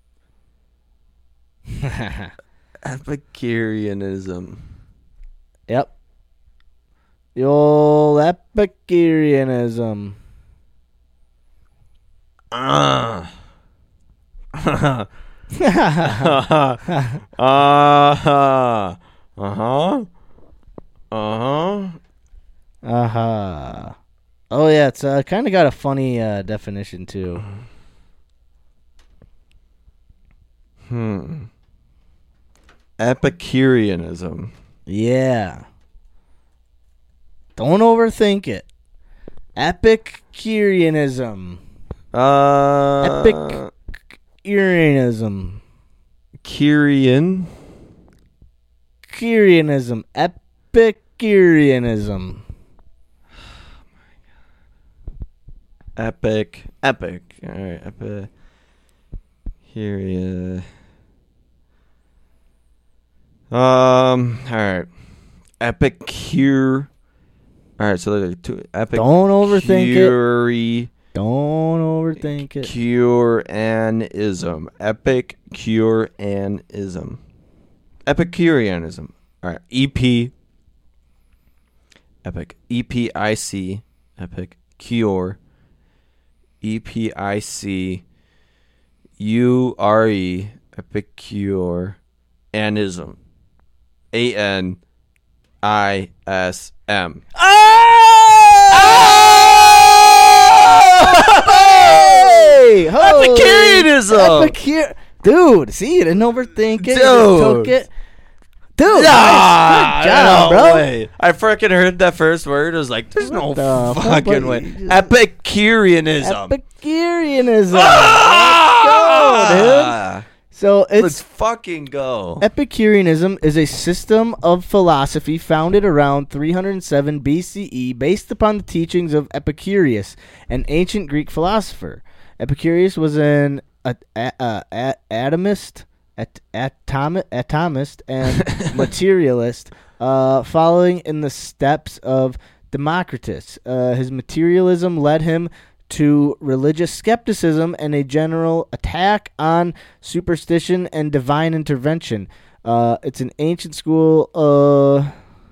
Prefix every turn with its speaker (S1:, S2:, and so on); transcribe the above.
S1: Epicureanism.
S2: Yep. The old Epicureanism.
S1: Ah. Uh-huh. Uh-huh. Uh-huh.
S2: Uh huh. Oh yeah, it's uh, kind of got a funny uh, definition too.
S1: Epicureanism.
S2: Yeah. Don't overthink it. Epicureanism.
S1: Uh
S2: Epic- Epicureanism.
S1: Curian.
S2: Epicureanism. Epicureanism.
S1: Epic. Epic. All right. Epi. Here. Yeah. Um. All right. Epicure. All right. So there are two. Epic.
S2: Don't overthink it.
S1: Curie,
S2: Don't overthink it.
S1: Cure and ism. Epic cure and ism. Epicureanism. All right. EP. Epic. E P I C. Epic cure. E P I C. U R E. Epicure. Anism. A N I S M. Oh!
S2: Hey! Holy-
S1: Epicureanism!
S2: Epicure- Dude, see, you didn't overthink it. You just
S1: Dude.
S2: took it. Dude,
S1: Ah,
S2: nice. good
S1: no
S2: job, bro.
S1: way. I freaking heard that first word. I was like, there's no
S2: the fuck,
S1: fucking way.
S2: buddy? You just-
S1: Epicureanism.
S2: Epicureanism.
S1: Ah!
S2: So
S1: Let's
S2: it's
S1: fucking go.
S2: Epicureanism is a system of philosophy founded around 307 BCE E based upon the teachings of Epicurus, an ancient Greek philosopher. Epicurus was an a, a, a, a- atomist, at, atomi, atomist and materialist, uh, following in the steps of Democritus. Uh, his materialism led him to religious skepticism and a general attack on superstition and divine intervention. Uh, it's an ancient school. Uh,